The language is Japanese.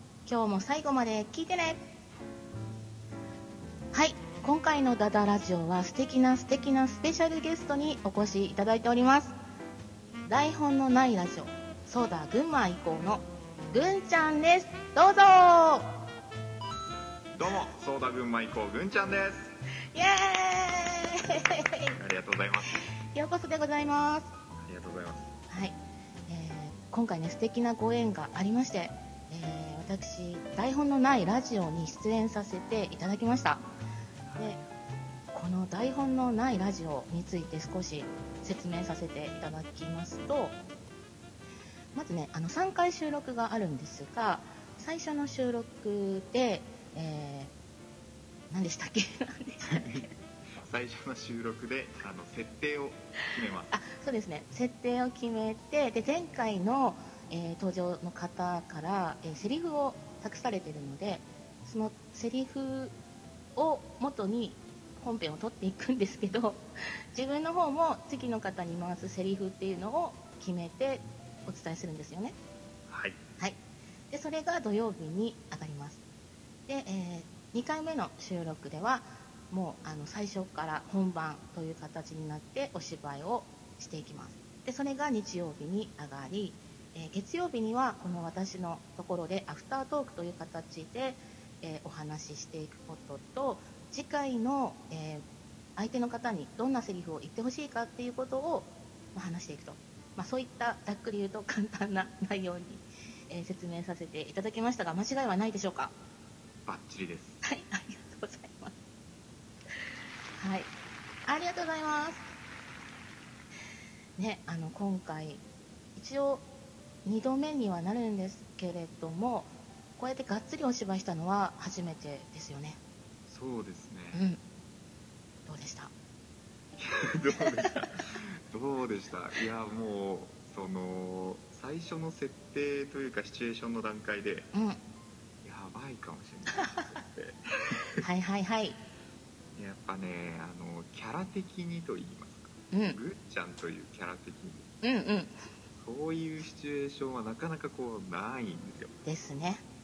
今日も最後まで聞いてねはい今回のダダラジオは素敵な素敵なスペシャルゲストにお越しいただいております台本のないラジオそうだ群馬以降のぐんちゃんですどうぞどうも、ソーダ群馬以降、ぐんちゃんです。イエーありがとうございます。イ ようこそでございますありがとうございます。はい、えー今回ね素敵なご縁がありまして、えー私台本のないラジオに出演させていただきましたでこの台本のないラジオについて少し説明させていただきますとまずねあの3回収録があるんですが最初の収録で、えー何でしたっけ 何でしたっけ最初の収録で、あの、設定を決めます。あそうですね設定を決めてで前回の、えー登場の方から、えーセリフを託されているのでそのセリフを元に本編を取っていくんですけど 自分の方も次の方に回すセリフっていうのを決めてお伝えするんですよねはい。はい、でそれが土曜日に上がりますで、え2回目の収録ではもうあの最初から本番という形になってお芝居をしていきますでそれが日曜日に上がり、えー月曜日にはこの私のところでアフタートークという形で、えーお話ししていくことと次回の、えー相手の方にどんなセリフを言ってほしいかっていうことをまあ話していくと、まあ、そういったざっくり言うと簡単な内容にえー説明させていただきましたが間違いはないでしょうか バッチリです。はいありがとうございますはいありがとうございますねあの今回一応2度目にはなるんですけれどもこうやってがっつりお芝居したのは初めてですよねそうですねう。んどうでした どうでした どうでしたいや、もう、その、最初の設定というか、シチュエーションの段階で、うんやばいかもしれない と思っはいはいはいて。やっぱね、あの、キャラ的にと言いますか、うんぐんちゃんというキャラ的に、うんうんそういうシチュエーションはなかなかこう、ないんですよ。ですね